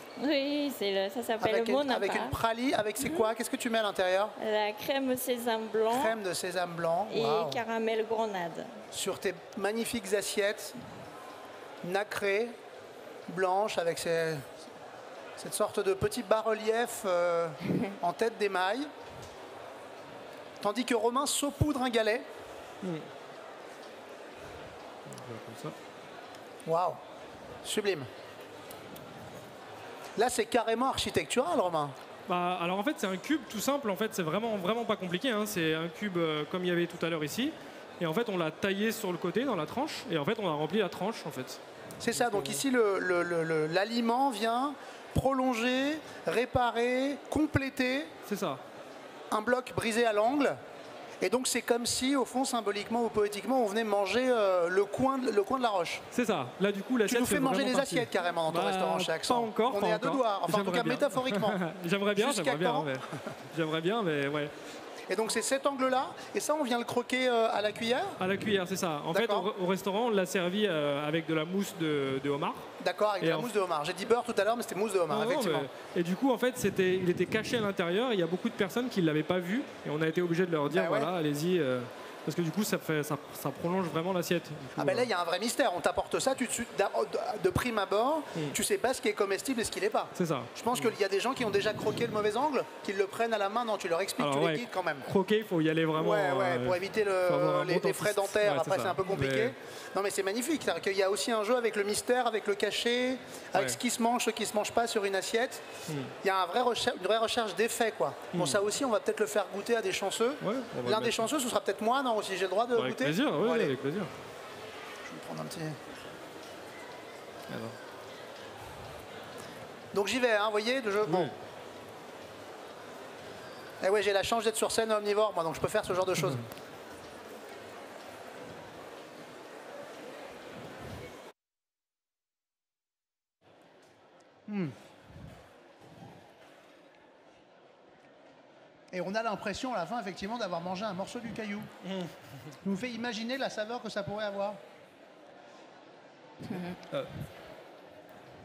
Oui, c'est le- ça s'appelle avec, le une, avec une praline. Avec c'est quoi? Qu'est-ce que tu mets à l'intérieur? La crème sésame blanc Crème de sésame blanc. et caramel grenade. sur tes magnifiques assiettes nacrées, blanches, avec ces- cette sorte de petit bas-relief euh, en tête d'émail. Tandis que Romain saupoudre un galet. Waouh, sublime. Là, c'est carrément architectural, Romain. Bah, alors en fait c'est un cube tout simple, en fait c'est vraiment vraiment pas compliqué, hein. c'est un cube euh, comme il y avait tout à l'heure ici, et en fait on l'a taillé sur le côté dans la tranche, et en fait on a rempli la tranche en fait. C'est ça, donc ici, l'aliment vient prolonger, réparer, compléter C'est ça. un bloc brisé à l'angle. Et donc c'est comme si, au fond, symboliquement ou poétiquement, on venait manger euh, le, coin de, le coin de la roche. C'est ça. Là du coup Tu l'assiette nous fais fait manger partie. assiettes carrément dans ton Bah, restaurant chez Accent. Pas encore. On pas est à deux doigts, enfin en tout cas bien. métaphoriquement. J'aimerais bien, j'aimerais bien, j'aimerais bien, mais ouais. Et donc c'est cet angle-là, et ça on vient le croquer euh, à la cuillère? À la cuillère, c'est ça. En fait, au, au restaurant, on l'a servi euh, avec de la mousse de, de homard. D'accord, avec de Et la en- mousse de homard. J'ai dit beurre tout à l'heure, mais c'était mousse de homard, Non, non, effectivement. mais- Et du coup, en fait, c'était, il était caché à l'intérieur. Il y a beaucoup de personnes qui ne l'avaient pas vu. Et on a été obligé de leur dire, Bah ouais. voilà, allez-y. euh, parce que du coup, ça, fait, ça, ça prolonge vraiment l'assiette. Ah ben là, euh, il y a un vrai mystère. On t'apporte ça, tu, tu- d'a- de, prime abord, Mm. tu sais pas ce qui est comestible et ce qui l'est pas. c'est ça. Je pense qu'il y a des gens qui ont déjà croqué le mauvais angle, qui le prennent à la main. Non, tu leur expliques, Alors, tu les ouais. guides quand même. Croquer, il faut y aller vraiment. ouais, ouais, euh, pour éviter le- les, les frais dentaires. Ouais, Après, c'est un peu compliqué. Mais- Non, mais c'est magnifique. C'est-à-dire qu'il y a aussi un jeu avec le mystère, avec le cachet, avec ce qui se mange, ce qui se mange pas sur une assiette. Hmm. Il y a un vrai recher- une vraie recherche d'effet, quoi. Bon, ça aussi, on va peut-être le faire goûter à des chanceux. L'un des chanceux, ce sera peut-être moi, non, si j'ai le droit de Avec goûter. plaisir, Bon, oui, allez, avec plaisir. Je vais prendre un petit. Alors. Donc j'y vais, hein, vous voyez, le jeu. Bon. Eh ouais, j'ai la chance d'être sur scène à omnivore, moi, donc je peux faire ce genre de choses. Hmm. Et on a l'impression à la fin, effectivement, d'avoir mangé un morceau du caillou. Ça nous fait imaginer la saveur que ça pourrait avoir. Euh.